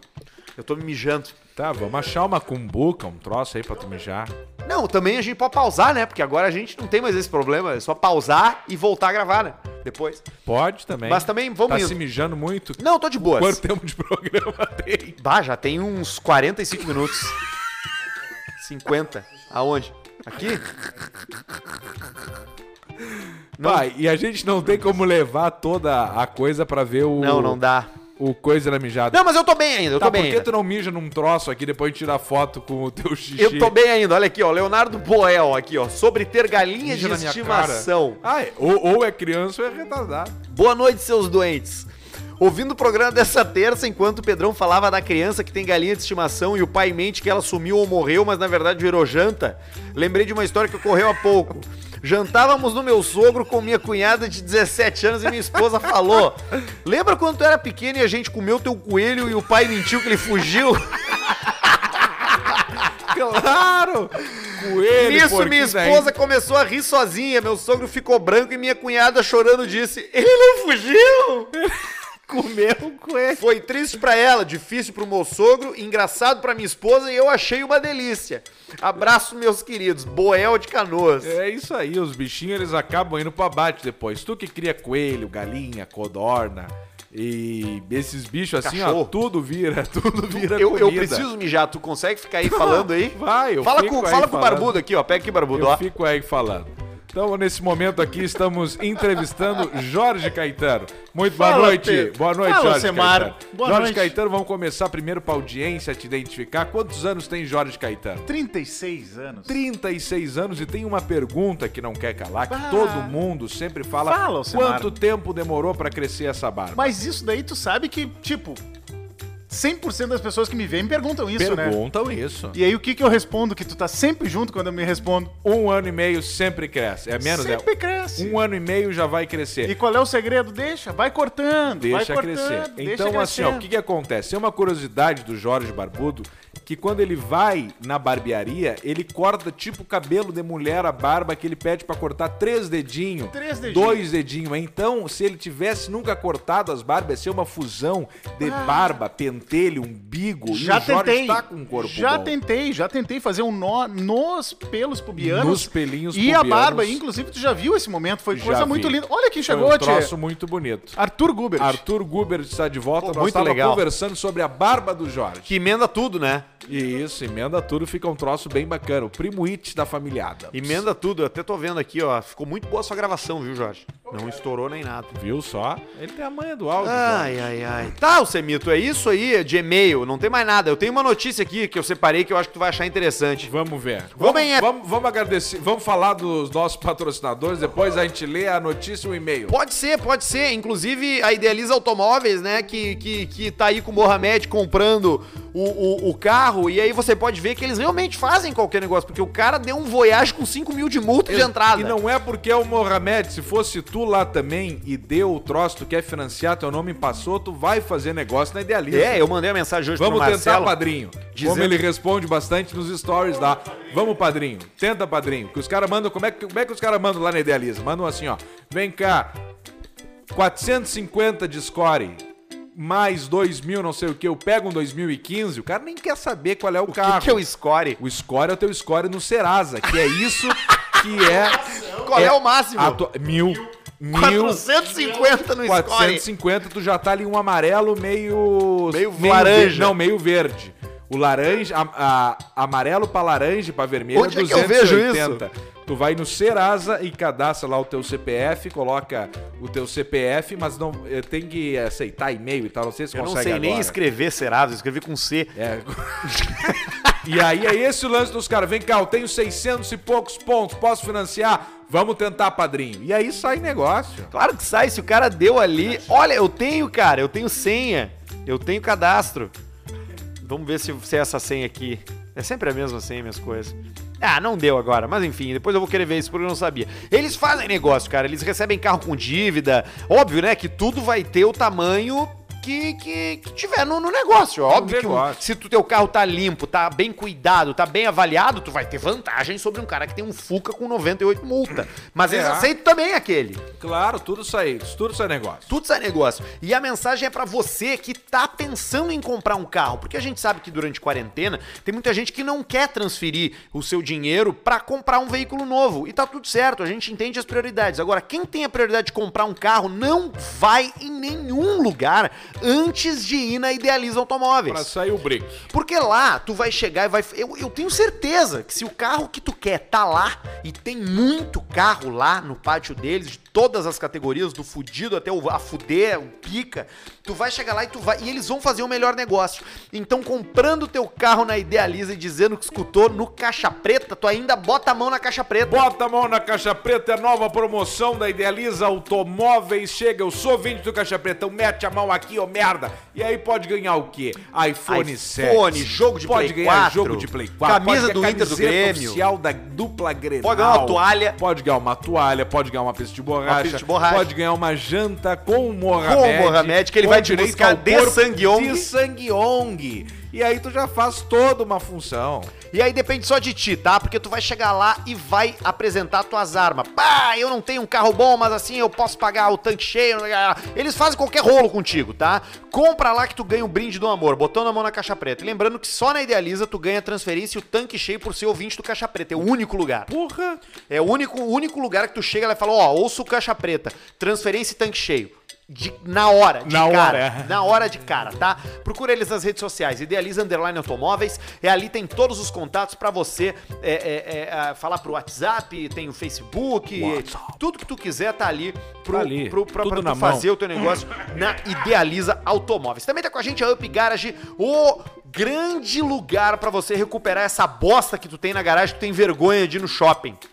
Eu tô me mijando. Tá, vamos achar uma cumbuca, um troço aí pra tu mijar. Não, também a gente pode pausar, né? Porque agora a gente não tem mais esse problema. É só pausar e voltar a gravar, né? Depois. Pode também. Mas também vamos Tá indo. se mijando muito. Não, tô de boas. Quanto tempo de programa tem? Bah, já tem uns 45 minutos. 50. Aonde? Aqui? Não. Vai, e a gente não tem como levar toda a coisa pra ver o. Não, não dá. O coisa na mijada. Não, mas eu tô bem ainda, eu Uh. tá, tô bem né? por que tu ainda. não mija num troço aqui depois tira foto com o teu xixi? Eu tô bem ainda, olha aqui, ó. Leonardo Boel aqui, ó. Sobre ter galinha Mija de na minha estimação. cara. Ah, é. ou, ou é criança ou é retardado. Boa noite, seus doentes. Ouvindo o programa dessa terça, enquanto o Pedrão falava da criança que tem galinha de estimação e o pai mente que ela sumiu ou morreu, mas na verdade virou janta, lembrei de uma história que ocorreu há pouco. Jantávamos no meu sogro com minha cunhada de 17 anos e minha esposa falou: Lembra quando tu era pequeno e a gente comeu teu coelho e o pai mentiu que ele fugiu? Claro! Coelho, Nisso, porquinho minha da esposa começou a rir sozinha. Meu sogro ficou branco e minha cunhada chorando disse: Ele não fugiu! um Comeu com ele. Foi triste pra ela, difícil pro meu sogro, engraçado pra minha esposa e eu achei uma delícia. Abraço, meus queridos. Boel de Canoas. É isso aí, os bichinhos eles acabam indo pro abate depois. Tu que cria coelho, galinha, codorna e esses bichos assim, ó, Cachorro. tudo vira, tudo vira Eu, eu comida. preciso mijar, tu consegue ficar aí falando aí? Vai, eu fala fico com, aí fala com o falando. barbudo aqui, ó. Pega aqui, barbudo, ó. Eu fico aí falando. Então, nesse momento aqui, estamos entrevistando Jorge Caetano. Muito boa Fala, noite. Pedro. Boa noite, Fala, Jorge Semar. Caetano. Boa Jorge noite. Caetano, vamos começar primeiro pra audiência te identificar. Quantos anos tem Jorge Caetano? 36 anos. 36 anos e tem uma pergunta que não quer calar, que todo mundo sempre fala. Ah. Fala, Alcemar. quanto tempo demorou pra crescer essa barba? Mas isso daí tu sabe que, tipo, 100% das pessoas que me veem me perguntam isso, né? Perguntam isso. E aí o que que eu respondo? Que tu tá sempre junto quando eu me respondo. Um ano e meio sempre cresce. É menos, é. sempre cresce. Um ano e meio já vai crescer. E qual é o segredo? Deixa, vai cortando, vai Deixa cortando. crescer. deixa então, assim, ó, o crescendo. que, que acontece? É uma curiosidade do Jorge Barbudo que quando ele vai na barbearia, ele corta tipo o cabelo de mulher, a barba, que ele pede pra cortar três dedinhos, Três dedinhos. dois dedinhos. Então, se ele tivesse nunca cortado as barbas, ia ser uma fusão de barba, pentelho, umbigo. Ah. já e o Jorge tentei. tá com um corpo já bom. tentei, já tentei fazer um nó nos pelos pubianos. Nos pelinhos E a pubianos. barba, inclusive, tu já viu esse momento, foi Já coisa vi. muito linda. Olha quem Foi chegou, um tio. troço muito bonito. Arthur Gubert. Arthur Guber está de volta. Pô, Nós muito estávamos legal. conversando sobre a barba do Jorge. Que emenda tudo, né? né? Isso, emenda tudo, fica um troço bem bacana. O primo It da familiada. Emenda tudo, eu até tô vendo aqui, ó. Ficou muito boa a sua gravação, viu, Jorge? Não estourou nem nada. Viu só? Ele tem a manha do áudio. Jorge. Ai, ai, ai. Tá, Semito, é isso aí de e-mail. Não tem mais nada. Eu tenho uma notícia aqui que eu separei que eu acho que tu vai achar interessante. Vamos ver. Vamos Vamos, é- em- é- vamos, vamos agradecer. Vamos falar dos nossos patrocinadores. Depois a gente lê a notícia e o e-mail. Pode ser, pode ser. Inclusive, a Idealiza Automóveis, né, que, que, que tá aí com o Mohamed comprando o, o, o carro. E aí você pode ver que eles realmente fazem qualquer negócio, porque o cara deu um voyage com 5 mil de multa de entrada. E não é porque é o Mohamed, se fosse tu lá também e deu o troço, tu quer financiar, teu nome passou, tu vai fazer negócio na Idealista. É, eu mandei uma mensagem hoje Vamos pro tentar, Marcelo. padrinho. Como Dizendo- ele responde bastante nos stories lá. Vamos, padrinho. Tenta, padrinho. Que os caras mandam. Como é, que, como é que os caras mandam lá na Idealiza? Mandam assim, ó. Vem cá. 450 de score. Mais 2 mil, não sei o que. Eu pego um 2015. O cara nem quer saber qual é o, O carro. que, que é o score? O score é o teu score no Serasa, que é isso que é. Qual é o máximo? atua- Mil. Mil. 450 no score. 450, tu já tá ali um amarelo meio. Meio laranja. verde- não, meio verde. O laranja, a- a- amarelo pra laranja e pra vermelho Onde é que eu vejo Tu vai no Serasa e cadastra lá o teu CPF, coloca o teu CPF, mas não eh, tem que aceitar e-mail e tal, não sei se Eu não consegue sei nem agora. escrever Serasa, eu escrevi com C. É. e aí é esse o lance dos caras. Vem cá, eu tenho 600 e poucos pontos, posso financiar? Vamos tentar, padrinho. E aí sai negócio. Claro que sai, se o cara deu ali. Olha, eu tenho, cara, eu tenho senha. Eu tenho cadastro. Vamos ver se, se é essa senha aqui. É sempre a mesma senha, minhas coisas. Ah, não deu agora, mas enfim, depois eu vou querer ver isso porque eu não sabia. Eles fazem negócio, cara, eles recebem carro com dívida. Óbvio, né, que tudo vai ter o tamanho que, que, que tiver no, no negócio. Óbvio que o- negócio. se tu, teu carro tá limpo, tá bem cuidado, tá bem avaliado, tu vai ter vantagem sobre um cara que tem um Fuca com 98 multa. Mas eles É. aceitam também aquele. Claro, tudo sai, tudo sai negócio. Tudo sai negócio. E a mensagem é pra você que tá pensando em comprar um carro, porque a gente sabe que durante quarentena tem muita gente que não quer transferir o seu dinheiro pra comprar um veículo novo. E tá tudo certo, a gente entende as prioridades. Agora, quem tem a prioridade de comprar um carro não vai em nenhum lugar antes de ir na Idealiza Automóveis. Pra sair o break. Porque lá tu vai chegar e vai. Eu, eu tenho certeza que se o carro que tu quer tá lá e tem muito carro lá no pátio deles, de todas as categorias, do fudido até o a fuder, o pica, tu vai chegar lá e tu vai. E eles vão fazer o melhor negócio. Então, comprando teu carro na Idealiza e dizendo que escutou no caixa preta, tu ainda bota a mão na caixa preta. Bota a mão na Caixa Preta, é nova promoção da Idealiza Automóveis. Chega, eu sou vinte do Caixa Preta, eu mete a mão aqui, ô merda. E aí pode ganhar o quê? iPhone 7. iPhone, jogo de pode Play ganhar 4, jogo de Play 4. camisa pode do ganhar Inter do camiseta Grêmio. oficial da dupla Grenal. Pode ganhar uma toalha. Pode ganhar uma toalha, pode ganhar uma pista de borracha. Uma pista de borracha. Pode ganhar uma janta com o Mohamed. Com o Mohamed, que ele com vai te direito buscar ao de corpo sangue-ong. De sangue-ong. E aí tu já faz toda uma função. E aí depende só de ti, tá? Porque tu vai chegar lá e vai apresentar tuas armas. Pá, eu não tenho um carro bom, mas assim eu posso pagar o tanque cheio. né, Eles fazem qualquer rolo contigo, tá? Compra lá que tu ganha o brinde do amor, botando a mão na caixa preta. E lembrando que só na Idealiza tu ganha transferência e o tanque cheio por ser ouvinte do caixa preta. É o único lugar. Porra! É o único, o único lugar que tu chega e ela fala, ó, ouço caixa preta, transferência e tanque cheio. De- na hora, de Na cara. hora. é. Na hora de cara, tá? Procura eles nas redes sociais, Idealiza Underline Automóveis. É ali, tem todos os contatos pra você é, é, é, ah, falar pro WhatsApp, tem o Facebook, tudo que tu quiser tá ali pro, Tá ali, pro- pra, tudo pra na tu mão. fazer o teu negócio na Idealiza Automóveis. Também tá com a gente a Up Garage, o grande lugar pra você recuperar essa bosta que tu tem na garagem, que tu tem vergonha de ir no shopping.